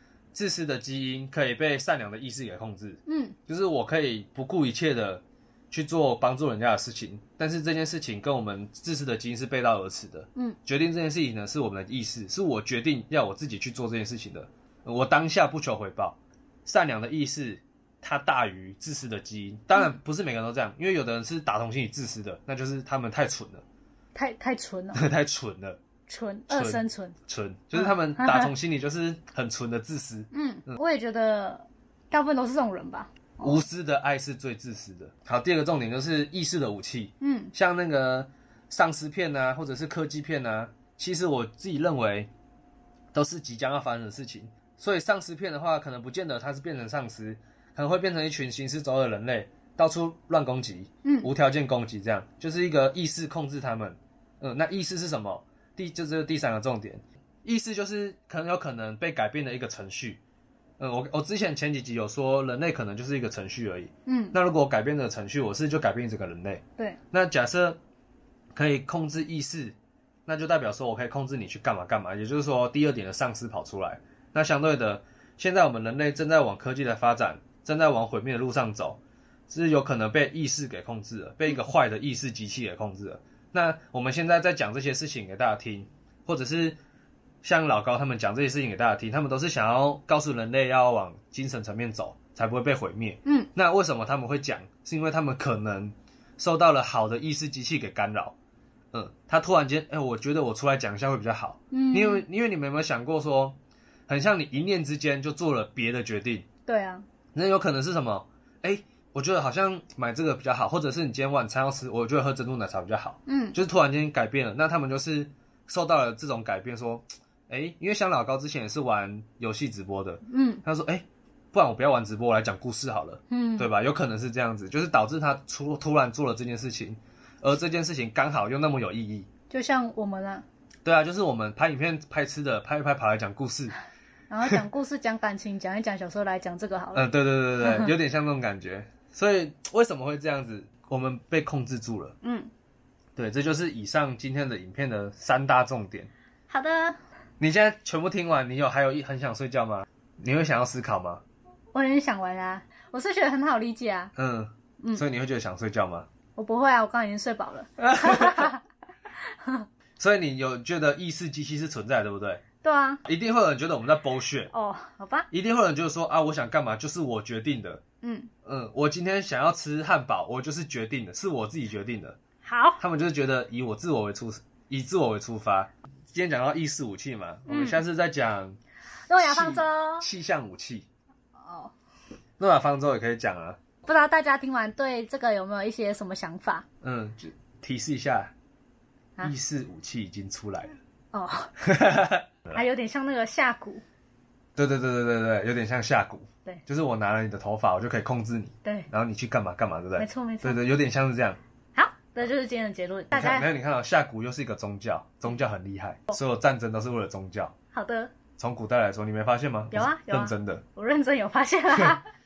自私的基因可以被善良的意识给控制，嗯就是我可以不顾一切的去做帮助人家的事情，但是这件事情跟我们自私的基因是背道而驰的。嗯，决定这件事情呢是我们的意识，是我决定要我自己去做这件事情的，我当下不求回报。善良的意识它大于自私的基因，当然不是每个人都这样，因为有的人是打从心里自私的，那就是他们太蠢了， 太太纯了，太蠢了，纯二纯生纯，蠢就是他们打从心里就是很纯的自私，嗯，我也觉得大部分都是这种人吧，无私的爱是最自私的。好，第二个重点就是意识的武器，嗯像那个丧尸片啊，或者是科技片啊，其实我自己认为都是即将要发生的事情。所以丧尸片的话，可能不见得它是变成丧尸，可能会变成一群行尸走肉的人类，到处乱攻击，嗯无条件攻击，这样就是一个意识控制他们。嗯，那意识是什么？第这就是第三个重点，意识就是可能有可能被改变的一个程序。嗯，我我之前前几集有说，人类可能就是一个程序而已。嗯，那如果我改变这个程序，我是就改变整个人类。对，那假设可以控制意识，那就代表说我可以控制你去干嘛干嘛，也就是说第二点的丧尸跑出来。那相对的，现在我们人类正在往科技的发展，正在往毁灭的路上走，是有可能被意识给控制了，被一个坏的意识机器给控制了。那我们现在在讲这些事情给大家听，或者是像老高他们讲这些事情给大家听，他们都是想要告诉人类要往精神层面走，才不会被毁灭。嗯，那为什么他们会讲？是因为他们可能受到了好的意识机器给干扰。嗯，他突然间，哎、我觉得我出来讲一下会比较好。嗯，因为因为你们有没有想过说，很像你一念之间就做了别的决定，对啊，那有可能是什么？哎、我觉得好像买这个比较好，或者是你今天晚餐要吃，我觉得喝珍珠奶茶比较好，嗯就是突然间改变了。那他们就是受到了这种改变，说，哎、因为像老高之前也是玩游戏直播的，嗯他说，哎、不然我不要玩直播，我来讲故事好了，嗯，对吧？有可能是这样子，就是导致他出突然做了这件事情，而这件事情刚好又那么有意义，就像我们啦，对啊，就是我们拍影片、拍吃的，拍一拍跑来讲故事，然后讲故事、讲感情，讲一讲小时候来讲这个好了。嗯，对对对对，有点像那种感觉。所以为什么会这样子？我们被控制住了。嗯，对，这就是以上今天的影片的三大重点。好的，你现在全部听完，你有还有一很想睡觉吗？你会想要思考吗？我已经想完啦、啊我是觉得很好理解啊，嗯，嗯所以你会觉得想睡觉吗？我不会啊，我刚刚已经睡饱了。所以你有觉得意识机器是存在的，对不对？对啊，一定会有人觉得我们在剥削，哦，好吧，一定会有人觉得说啊，我想干嘛就是我决定的。嗯，嗯，我今天想要吃汉堡，我就是决定的，是我自己决定的。好，他们就是觉得以我自我为出，以自我为出发。今天讲到意识武器嘛，我们下次再讲嗯诺亚方舟。气象武器。哦，诺亚方舟也可以讲啊，不知道大家听完对这个有没有一些什么想法？嗯，就提示一下，啊意识武器已经出来了。 哦，还有点像那个下蛊，对对对对对对，有点像下蛊。对，就是我拿了你的头发，我就可以控制你，对，然后你去干嘛干嘛，对不对？没错没错对对，有点像是这样。好，这就是今天的结论。你大哦看，没家有你看到、下蛊又是一个宗教，宗教很厉害，所有战争都是为了宗教。好的，从古代来说，你没发现吗？有啊有啊认真的，我认真有发现啦，